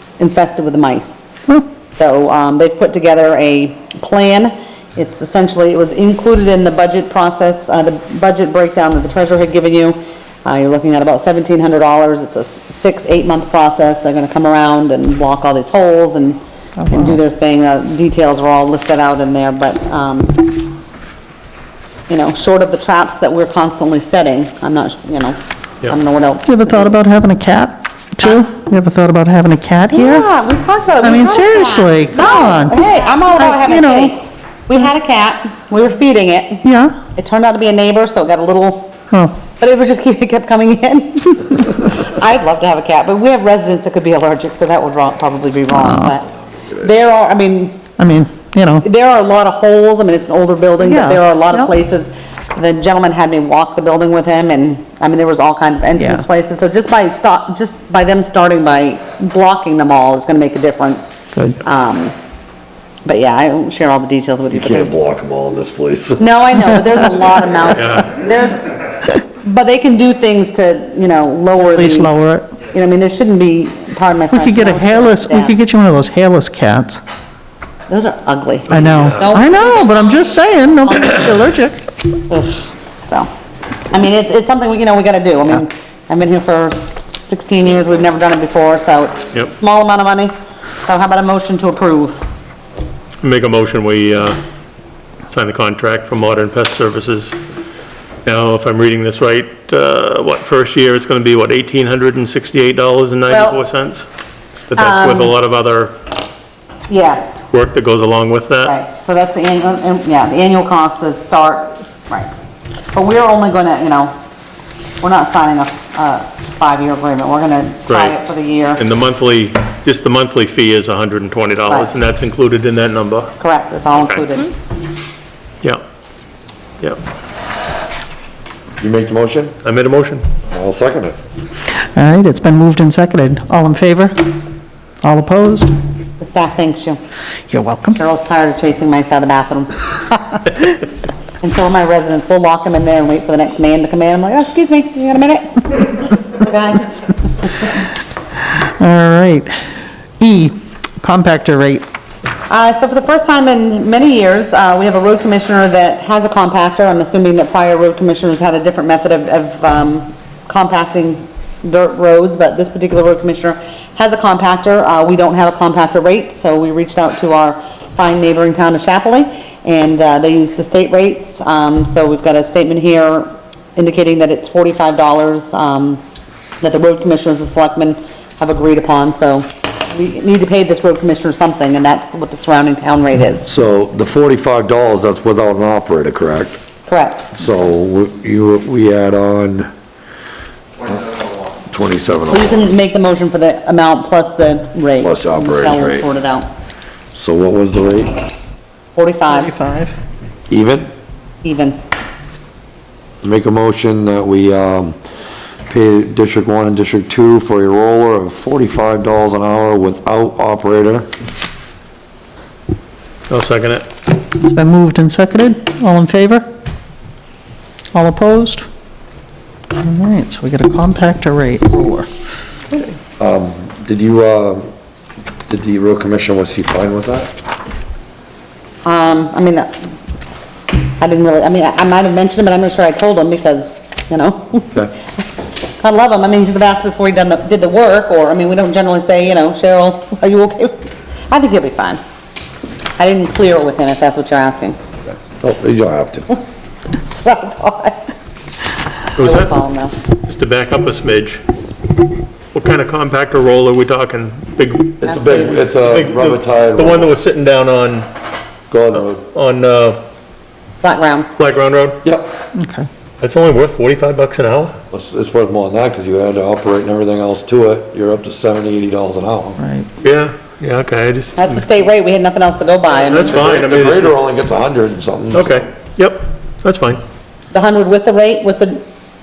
infested with the mice. So um, they've put together a plan. It's essentially, it was included in the budget process, uh, the budget breakdown that the treasurer had given you. Uh, You're looking at about $1,700. It's a s- six, eight-month process. They're going to come around and block all these holes and Oh, and do their thing. Uh, Details are all listed out in there, but, um, you know, short of the traps that we're constantly setting, I'm not, s- you know, I don't know what else. You ever thought about having a cat, too? You ever thought about having a cat here? Yeah, we talked about it. I We mean, had a cat. seriously, come No, on. Hey, I'm all about I- having a you know. kitty. We had a cat, we were feeding it. Yeah? It turned out to be a neighbor, so it got a little, Oh, but it was just, keep- it kept coming in. I'd love to have a cat, but we have residents that could be allergic, so that would wrong- probably be wrong, Ah. but there are, I mean, I mean, you know, there are a lot of holes, I mean, it's an older building, but Yeah, there are a lot of yep. places. The gentleman had me walk the building with him, and, I mean, there was all kinds of entrance Yeah. places, so just by stop, just by them starting by blocking them all is gonna make a difference. good. Um, but yeah, I won't share all the details with you. You but can't there's- block them all in this place. No, I know, but there's a lot of mouth, there's, but they can do things to, you know, lower the. At least lower it. You know, I mean, there shouldn't be, pardon my We French. could get a no, hairless, we yeah. could get you one of those hairless cats. Those are ugly, I know. No. I know, but I'm just saying, nobody could be allergic. so, I mean, it's, it's something, you know, we gotta do, I mean, I've been here for sixteen years, we've never done it before, so it's. Yep. Small amount of money, so how about a motion to approve? Make a motion, we uh, sign the contract for Modern Pest Services. Now, if I'm reading this right, uh, what, first year, it's going to be, what, $1,868.94? But that's um, with a lot of other Yes, work that goes along with that? right, so that's the annual, and- yeah, the annual cost, the start, right. But we're only gonna, you know, we're not signing a, a five-year agreement, we're gonna try Right. it for the year. And the monthly, just the monthly fee is $120, and that's included in that number? Correct, it's all included. Yeah. Yeah. You make the motion? I made a motion. I'll second it. All right, it's been moved and seconded. All in favor? All opposed? The staff thanks you. You're welcome. Cheryl's tired of chasing mice out of the bathroom. And so are my residents, we'll lock them in there and wait for the next man to come in, I'm like, "Oh, excuse me, you got a minute? Guy, just- All right. E, compactor rate. Uh, So for the first time in many years, uh, we have a road commissioner that has a compactor. I'm assuming that prior road commissioners had a different method of- of um, compacting dirt roads, but this particular road commissioner has a compactor. Uh, We don't have a compactor rate, so we reached out to our fine neighboring town of Chapley, and uh, they use the state rates. Um, So we've got a statement here indicating that it's $45 um, that the road commissioners and selectmen have agreed upon, so we need to pay this road commissioner something, and that's what the surrounding town rate is. So the forty-five dollars, that's without an operator, correct? Correct. So we- you, we add on twenty-seven. oh So you can make the motion for the amount plus the rate. Plus the operating Michelle will rate. sort it out. So what was the rate? 45 45. Even? even. Make a motion that we, um, pay District One and District Two for a roller of forty-five dollars an hour without operator. I'll second it. It's been moved and seconded. All in favor? All opposed? All right, so we got a compactor rate roller. Did you, uh, did the road commissioner, was he fine with that? Um, I mean, that- I didn't really, I mean, I I might have mentioned it, but I'm not sure I told him because, you know, Okay. I love him. I mean, he should have asked before he done the, did the work, or, I mean, we don't generally say, you know, Cheryl, are you okay? I think he'll be fine. I didn't clear it with him, if that's what you're asking. Oh, you don't have to. That's what I thought. Was I will that, call him now. just to back up a smidge, what kind of compactor roll are we talking? Big, It's a big, it's a Big- rubber tire. The one that was sitting down on, Go on. on uh, Flat ground. Black Ground Road, Yep, Okay. that's only worth 45 bucks an hour? it's, it's worth more than that, because you add to operate and everything else to it, you're up to seventy, eighty dollars an hour. Right. Yeah, yeah, okay, I just, That's the state rate, we had nothing else to go by. I mean, that's fine, I The mean, grader it's- only gets a hundred and something. okay, yep, that's fine. The hundred with the rate, with the,